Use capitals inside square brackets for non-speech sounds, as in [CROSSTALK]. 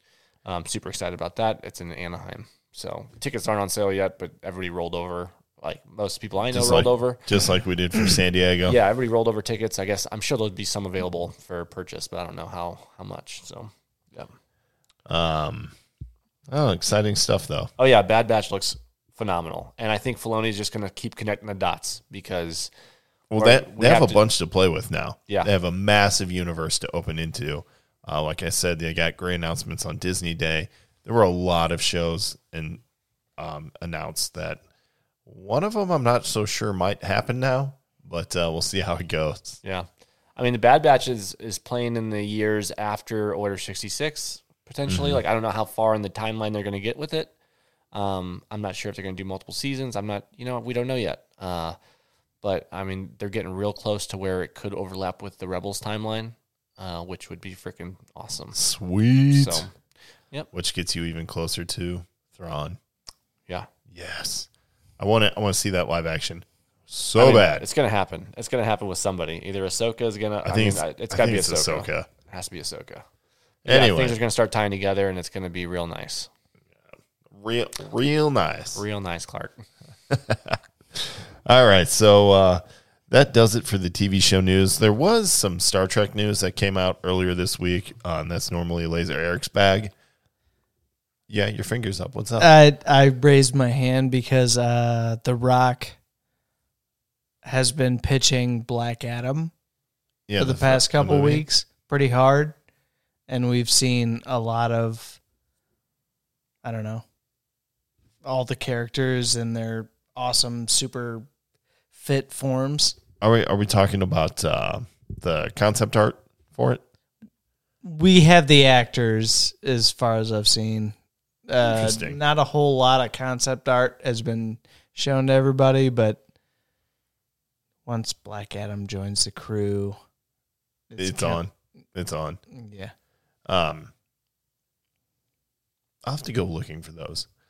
um, super excited about that. It's in Anaheim. So tickets aren't on sale yet, but everybody rolled over. Like most people I know Just rolled like, over. just like we did [CLEARS THROAT] for San Diego. Yeah, everybody rolled over tickets. I guess I'm sure there'll be some available for purchase, but I don't know how how much. So yeah. Um. Oh, exciting stuff though. Oh yeah, Bad Batch looks phenomenal, and I think Filoni is just going to keep connecting the dots because Well, Or that, we they have, have a to- bunch to play with now. Yeah. they have a massive universe to open into. Uh, like I said, they got great announcements on Disney Day. There were a lot of shows and um, announced that One of them I'm not so sure might happen now, but uh, we'll see how it goes. Yeah. I mean, the Bad Batch is, is playing in the years after Order 66, potentially. Mm-hmm. Like, I don't know how far in the timeline they're going to get with it. Um, I'm not sure if they're going to do multiple seasons. I'm not, you know, we don't know yet. Uh, but I mean, they're getting real close to where it could overlap with the Rebels timeline, uh, which would be freaking awesome. Sweet. So, Which gets you even closer to Thrawn. yeah. Yes. I want to I want to see that live action so I mean, bad. It's going to happen. It's going to happen with somebody. Either Ahsoka is going to, I, think mean, it's- I- it's I got to think be it's Ahsoka. Ahsoka. It has to be Ahsoka. Yeah, anyway, things are going to start tying together and it's going to be real nice. real real nice. Real [LAUGHS] nice, Clark. All right, so uh, that does it for the TV show news. There was some Star Trek news that came out earlier this week, uh, and that's normally Laser Eric's bag. Yeah, your fingers up. What's up? I I raised my hand because uh, the Rock has been pitching Black Adam yeah, for the that's past the couple movie. weeks pretty hard, and we've seen a lot of I don't know all the characters and their awesome super fit forms. Are we are we talking about uh, the concept art for it? We have the actors as far as I've seen. Uh, Interesting. not a whole lot of concept art has been shown to everybody, but once Black Adam joins the crew, It's, kind- on. It's on. Yeah, Um, I'll have to go looking for those